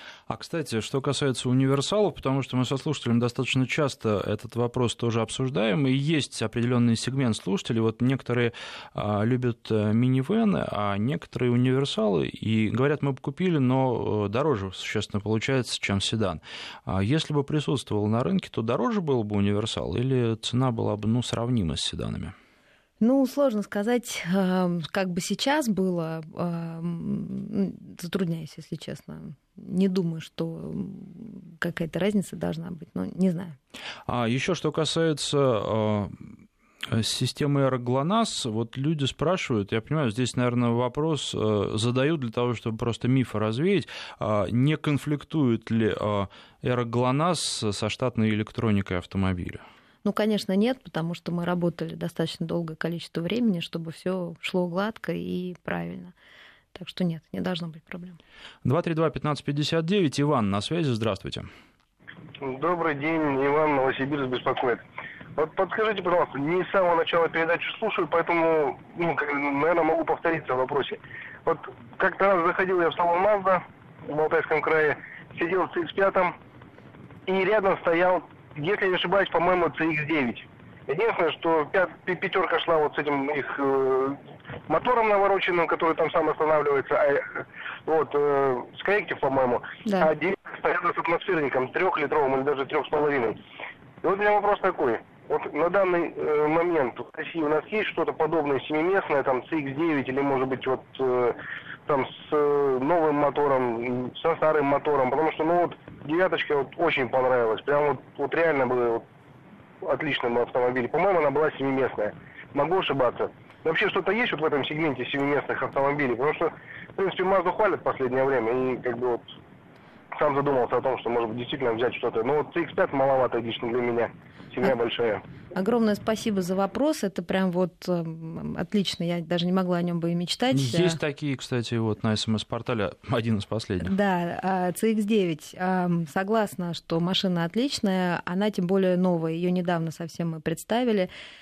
А, кстати, что касается универсалов, потому что мы со слушателями достаточно часто этот вопрос тоже обсуждаем, и есть определенный сегмент слушателей, вот некоторые а, любят э, минивены, а некоторые универсалы, и говорят, мы бы купили, но э, дороже существенно получается, чем седан. А если бы присутствовал на рынке, то дороже был бы универсал или цена была бы ну, сравнима с седанами? Ну, сложно сказать, как бы сейчас было, затрудняюсь, если честно. Не думаю, что какая-то разница должна быть, но не знаю. А еще что касается а, системы аэроглонасс, вот люди спрашивают, я понимаю, здесь, наверное, вопрос а, задают для того, чтобы просто мифы развеять, а, не конфликтует ли аэроглонасс со штатной электроникой автомобиля? Ну, конечно, нет, потому что мы работали достаточно долгое количество времени, чтобы все шло гладко и правильно. Так что нет, не должно быть проблем. 232-1559. Иван на связи. Здравствуйте. Добрый день, Иван Новосибирск беспокоит. Вот подскажите, пожалуйста, не с самого начала передачи слушаю, поэтому, ну, наверное, могу повториться в вопросе. Вот как-то раз заходил я в салон Мазда в Алтайском крае, сидел в CX-5, и рядом стоял, если не ошибаюсь, по-моему, CX-9. Единственное, что пятерка шла вот с этим их э, мотором навороченным, который там сам останавливается, а, вот, э, с корректив, по-моему, да. а девятка стояла с атмосферником трехлитровым или даже трех с половиной. И вот у меня вопрос такой. Вот на данный э, момент в России у нас есть что-то подобное семиместное, там CX-9 или может быть вот э, там с э, новым мотором, со старым мотором, потому что ну вот девяточка вот очень понравилась, прям вот, вот реально было вот, отличным автомобилем. По-моему, она была семиместная. Могу ошибаться. Вообще что-то есть вот в этом сегменте семиместных автомобилей, потому что, в принципе, Мазду хвалят в последнее время, и как бы вот сам задумался о том, что, может быть, действительно взять что-то. Но вот CX-5 маловато лично для меня. Семья а... большая. Огромное спасибо за вопрос. Это прям вот э, отлично. Я даже не могла о нем бы и мечтать. Есть такие, кстати, вот на СМС-портале один из последних. Да, CX-9. Согласна, что машина отличная. Она тем более новая. Ее недавно совсем мы представили